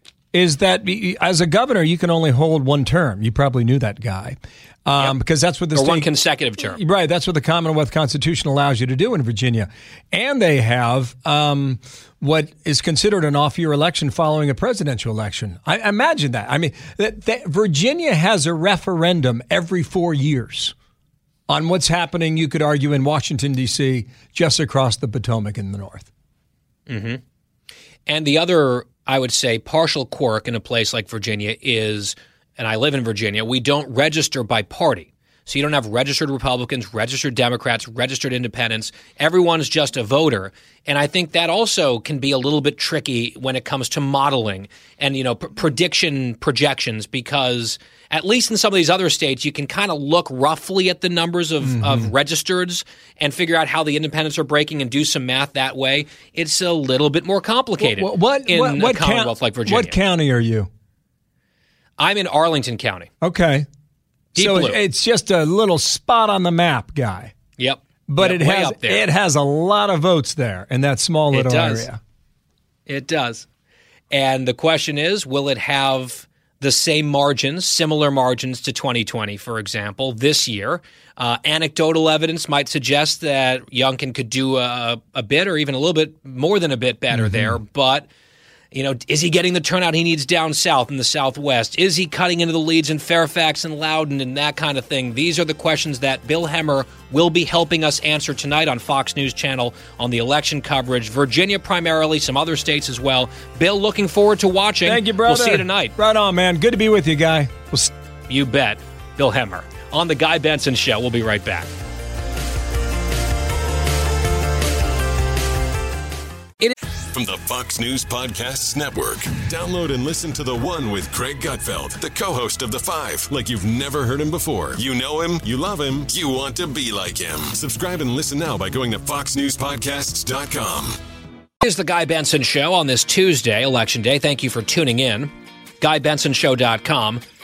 is that as a governor you can only hold one term. You probably knew that guy. Um, yep. because that's what the state, one consecutive term, right? That's what the Commonwealth Constitution allows you to do in Virginia, and they have um, what is considered an off-year election following a presidential election. I imagine that. I mean, that, that Virginia has a referendum every four years on what's happening. You could argue in Washington D.C., just across the Potomac in the north. Mm-hmm. And the other, I would say, partial quirk in a place like Virginia is and I live in Virginia, we don't register by party. So you don't have registered Republicans, registered Democrats, registered independents. Everyone's just a voter. And I think that also can be a little bit tricky when it comes to modeling and, you know, pr- prediction projections because at least in some of these other states, you can kind of look roughly at the numbers of, mm-hmm. of registereds and figure out how the independents are breaking and do some math that way. It's a little bit more complicated what, what, in what, what a Commonwealth like Virginia. What county are you? I'm in Arlington County. Okay. Deep so blue. it's just a little spot on the map, guy. Yep. But yep, it has it has a lot of votes there in that small little it does. area. It does. And the question is, will it have the same margins, similar margins to 2020, for example, this year? Uh, anecdotal evidence might suggest that Youngkin could do a, a bit or even a little bit more than a bit better mm-hmm. there, but – you know, is he getting the turnout he needs down south in the Southwest? Is he cutting into the leads in Fairfax and Loudoun and that kind of thing? These are the questions that Bill Hemmer will be helping us answer tonight on Fox News Channel on the election coverage. Virginia primarily, some other states as well. Bill, looking forward to watching. Thank you, brother. We'll see you tonight. Right on, man. Good to be with you, guy. We'll you bet. Bill Hemmer on the Guy Benson Show. We'll be right back. From the Fox News Podcasts Network. Download and listen to The One with Greg Gutfeld, the co host of The Five, like you've never heard him before. You know him, you love him, you want to be like him. Subscribe and listen now by going to FoxNewsPodcasts.com. Here's the Guy Benson Show on this Tuesday, Election Day. Thank you for tuning in. GuyBensonShow.com.